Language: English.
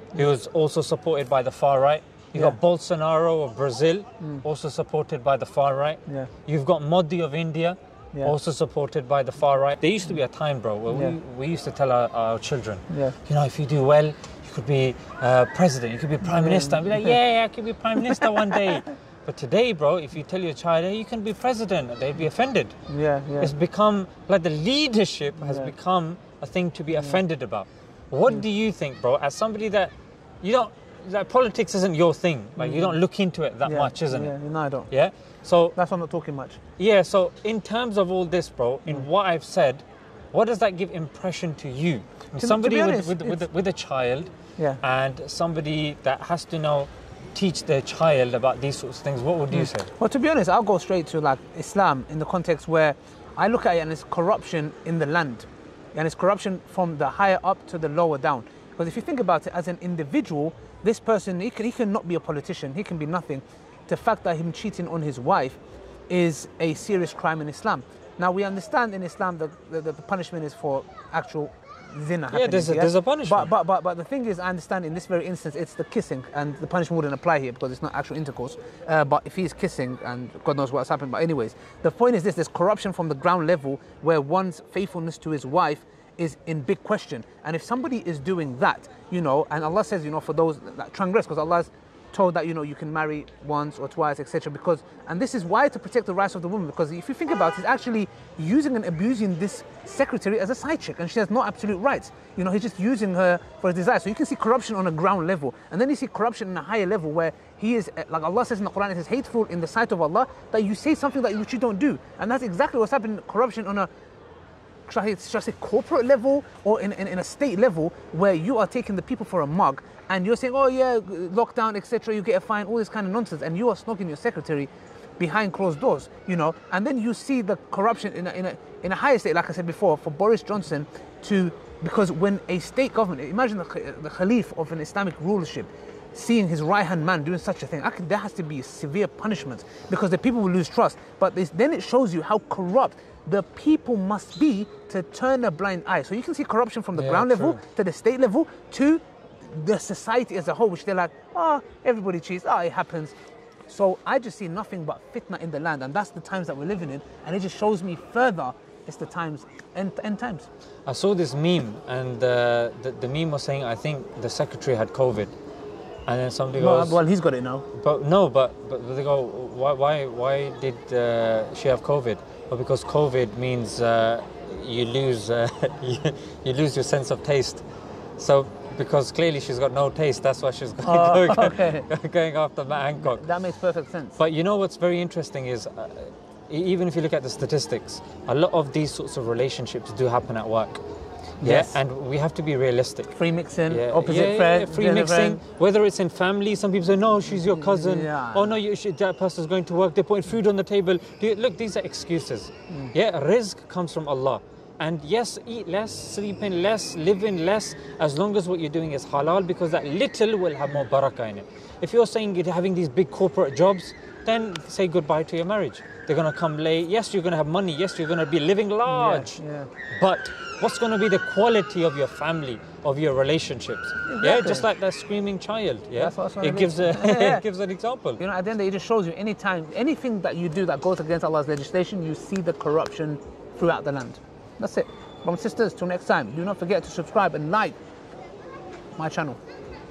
he was also supported by the far right. You Yeah. got Bolsonaro of Brazil, Mm. also supported by the far right. Yeah. You've got Modi of India, Yeah. also supported by the far right. There used to be a time, bro, where Yeah. we, we used to tell our, our children, Yeah. you know, if you do well, could be uh, president, you could be prime minister. And be like, yeah, yeah, I could be prime minister one day. But today, bro, if you tell your child, hey, you can be president, they'd be offended. Yeah, yeah. It's become like the leadership has Yeah. become a thing to be offended about. What do you think, bro? As somebody that you don't, that politics isn't your thing. Like you don't look into it that yeah. much, isn't yeah. it? No, I don't. Yeah. So That's why I'm not talking much. yeah. So in terms of all this, bro, in Mm. what I've said, what does that give impression to you? To- to somebody with, honest, with, with, it's- with a child Yeah. and somebody that has to now teach their child about these sorts of things. What would you mm. say? Well, to be honest, I'll go straight to like Islam in the context where I look at it and it's corruption in the land, and it's corruption from the higher up to the lower down. Because if you think about it, as an individual, this person he can he can not be a politician. He can be nothing. The fact that him cheating on his wife is a serious crime in Islam. Now we understand in Islam that the, the, the punishment is for actual zina. Yeah, there's a- there's a punishment. But, but but but the thing is, I understand in this very instance, it's the kissing, and the punishment wouldn't apply here because it's not actual intercourse. Uh, but if he's kissing, and God knows what's happened. But anyways, the point is this: there's corruption from the ground level where one's faithfulness to his wife is in big question. And if somebody is doing that, you know, and Allah says, you know, for those that transgress, because Allah's told that you know you can marry once or twice etc because and this is why to protect the rights of the woman because if you think about it he's actually using and abusing this secretary as a side chick and she has no absolute rights. You know he's just using her for his desire. So you can see corruption on a ground level. And then you see corruption in a higher level where he is eh, like Allah says in the Quran it is hateful in the sight of Allah that you say something that you don't do. And that's exactly what's happening corruption on a should I, should I say corporate level or in, in, in a state level where you are taking the people for a mug and you're saying, oh yeah, lockdown, etc., you get a fine, all this kind of nonsense, and you are snogging your secretary behind closed doors, you know, and then you see the corruption in a, in a, in a higher state, like I said before, for Boris Johnson to, because when a state government, imagine the, the Khalif of an Islamic rulership, seeing his right hand man doing such a thing, can, there has to be severe punishment because the people will lose trust. But this, then it shows you how corrupt the people must be to turn a blind eye. So you can see corruption from the Yeah, ground level to the state level to the society as a whole, which they're like, oh, everybody cheats, oh, it happens. So I just see nothing but fitna in the land, and that's the times that we're living in, and it just shows me further it's the times, end, end times. I saw this meme, and uh, the, the meme was saying, I think the secretary had COVID. And then somebody Well, goes, well, he's got it now. But no, but, but they go, why, why, why did uh, she have COVID? Well, because COVID means uh, you lose, uh, you, lose your sense of taste. So because clearly she's got no taste, that's why she's going, Oh, going, okay. going after Matt Hancock. That makes perfect sense. But you know what's very interesting is, uh, even if you look at the statistics, a lot of these sorts of relationships do happen at work. Yes. Yeah, and we have to be realistic. Free mixing, Yeah, opposite yeah, friend, free mixing. friend. Whether it's in family, some people say, no, she's your cousin. Yeah. Oh no, you, she, that person's going to work. They're putting food on the table. You- look, these are excuses. Mm. Yeah, rizq comes from Allah. And yes, eat less, sleep in less, live in less, as long as what you're doing is halal, because that little will have more barakah in it. If you're saying you're having these big corporate jobs, then say goodbye to your marriage. They're going to come late. Yes, you're going to have money. Yes, you're going to be living large. yeah. But what's going to be the quality of your family, of your relationships? Yeah, just like that screaming child. Yeah, That's what- that's what it I gives mean. a Yeah. it gives an example. You know, at the end of the day, it just shows you any time, anything that you do that goes against Allah's legislation, you see the corruption throughout the land. That's it. And sisters, till next time, do not forget to subscribe and like my channel.